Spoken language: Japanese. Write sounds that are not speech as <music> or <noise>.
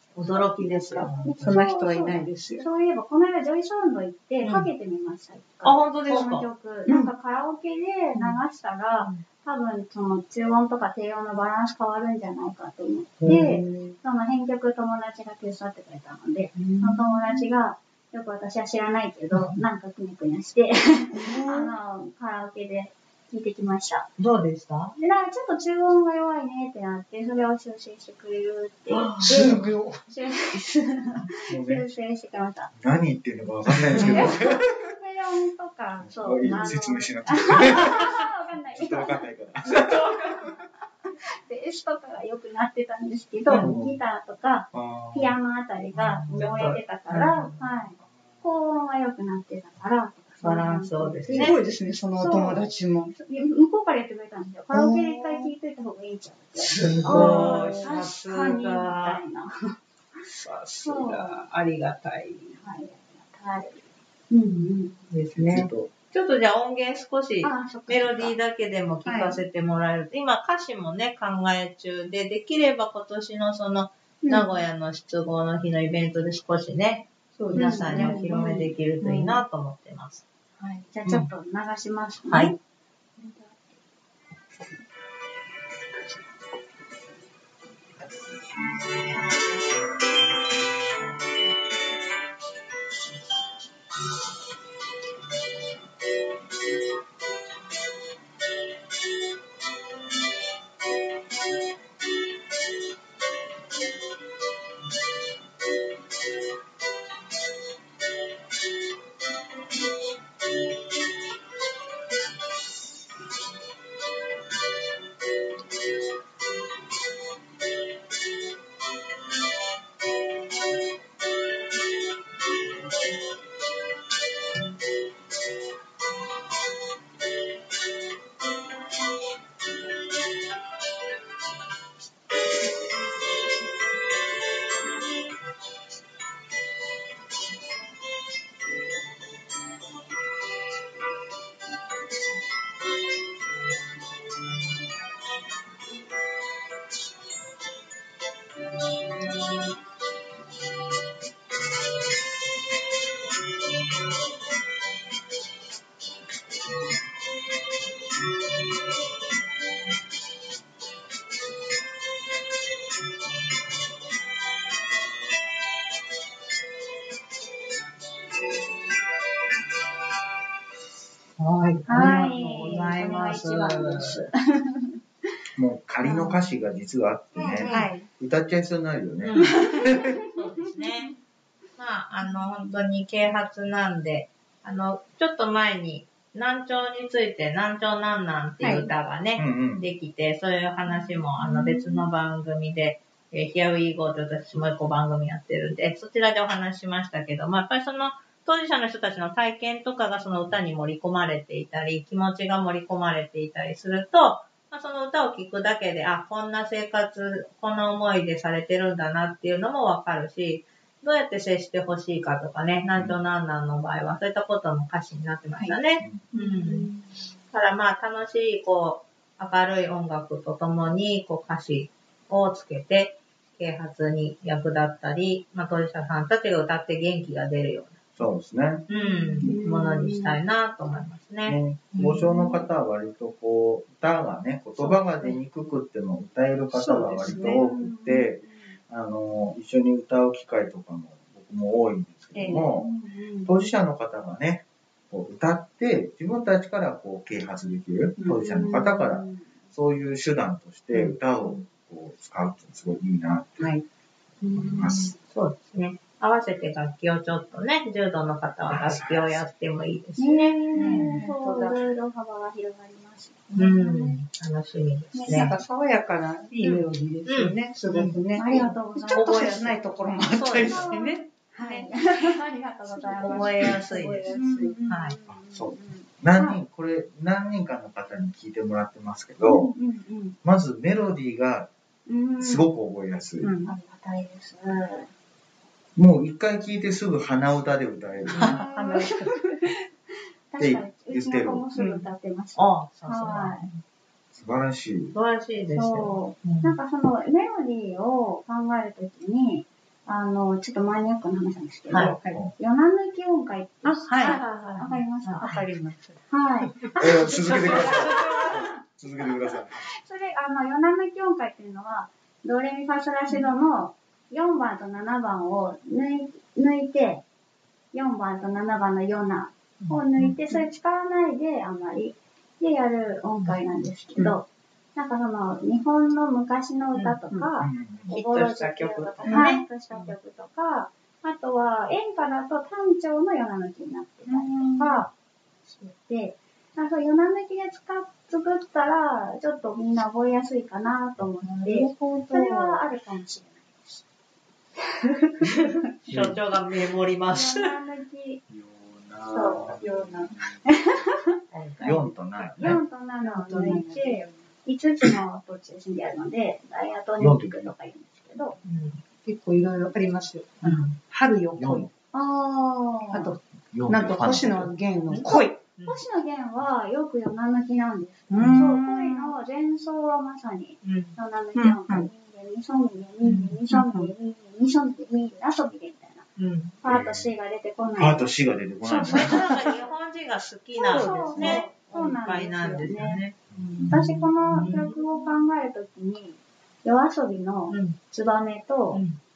驚きですよ。あ、そんな人はいないですよ。そういえば、この間ジョイサウンド行ってうんかけてみました。一回本当ですこのか。曲。うんなんかカラオケで流したら、多分その中音とか低音のバランス変わるんじゃないかと思って、その編曲友達が手伝ってくれたので、その友達が、よく私は知らないけど、なんかくにゃくにゃして、あの、カラオケで聴いてきました。どうでしたで、なんかちょっと中音が弱いねってなって、それを修正してくれるって言って、すぐ、も修正うね、修正してくれ <laughs> ました。何言ってるのかわかんないんですけど、低音とか、そう、いいあの説明しなくて、わかんない。ちょっとわかんないから。ベースとかが良くなってたんですけど、うんギターとかあーピアノあたりが燃えてたから、はい。高音が良くなってたから、バランスをですすねごいですね、そのお友達も。向こうから言ってくれたんですよ。カラオケで一回聴いといた方がいいじゃんって。すごいあーさす確がかに、みたいな。はさすが。ありがたい。い。はい。うんうん。ですちょっ。と、ちょっとじゃあ音源少しあー、そっかそっか。メロディーだけでも聞かせてもらえる。今歌詞もね、考え中で、できれば今年のその、名古屋の失語の日のイベントで少しね、そう皆さんにお披露目できるといいなと思ってます。はい。じゃあちょっと流しますね。はい。 「はい。はいありがとうございます。それが一番ですもう仮の歌詞が実はあってね、はい。歌っちゃいそうになるよ <laughs> ね。そうですね。まあ、あの、本当に啓発なんで、あの、ちょっと前に、難聴について、難聴なんなんっていう歌がね、うんうん。できて、そういう話も、あの、別の番組で、えー、Here We Go という私もう一個番組やってるんで、そちらでお話ししましたけど、まあ、やっぱりその、当事者の人たちの体験とかがその歌に盛り込まれていたり、気持ちが盛り込まれていたりすると、まあ、その歌を聴くだけで、あ、こんな生活、こんな思いでされてるんだなっていうのもわかるし、どうやって接してほしいかとかね、なんとなんなんの場合は、そういったことも歌詞になってましたね。うん。ただまあ楽しい、こう、明るい音楽とともに、こう歌詞をつけて、啓発に役立ったり、まあ当事者さんたちが歌って元気が出るよそうですね。うな、うん、ものにしたいなと思いますね。ねご障の方は割とこう、歌がね、言葉が出にくくっても歌える方が割と多くて、あの、一緒に歌う機会とかも僕も多いんですけども、当事者の方がね、こう歌って自分たちからこう啓発できる、当事者の方からそういう手段として歌をこう使うってすごいいいなってはい。思います。そうですね。合わせて楽器をちょっとね、柔道の方は楽器をやってもいいですしね。ねえ、そう、いろいろ幅が広がります。うん、楽しみでねすなんね。か爽やかないいメロディーですよね、すごくね。ありがとうございちまょっと切ないところもあったりしてね。す。はい。ありがとうございます。覚えやすいです。はい。そう何人、これ何人かの方に聞いてもらってますけど、まずメロディーがすく。ごく覚えやすい。うんありがたいです。もう一回聞いてすぐ鼻歌で歌える。あの確かに、うちの子もすぐ歌ってました。ああ、さすはがい。。素晴らしい。素晴らしいですよ。そううんなんかそのメロディーを考えるときに、あの、ちょっとマニアックな話なんですけど、はい夜な抜き音階って、あ、はい。わかりますかわかります。はい。えー続けてください。続けてください。それ、あの、夜な抜き音階っていうのは、ドレミファソラシドの4番と7番を抜い抜いて、4番と7番の夜なを抜いて、それ使わないで、あまり、でやる音階なんですけど、なんかその、日本の昔の歌とか、うんヒットした曲とかねはいヒットした曲とか、あとは演歌だと単調の夜な抜きになってたりとかしてて、なんか夜な抜きで使っ作ったら、ちょっとみんな覚えやすいかなと思って、それはあるかもし象徴がメモりまれす。ない。夜な抜き、そうような。 4とないね。 4と7を抜いて、5つの音を中心でやるので、ダイアトニックとか言うんですけど、結構いろいろありますよ。うん春よ、恋四。あーあと、四なんと星野源の恋。星野源はよく夜な抜きなんです。うそう、ん恋の前奏はまさに、うんのなめちゃんが、みそみで、みそみで、みそみで、みそみで、みたいな。うんパート C が出てこパなーい。ト C が出てこなないんのね。か日本人が好きなんですね。そうそうそういっぱいなんですよね。私この曲を考えるときに、夜遊びのうんツバメうと、ん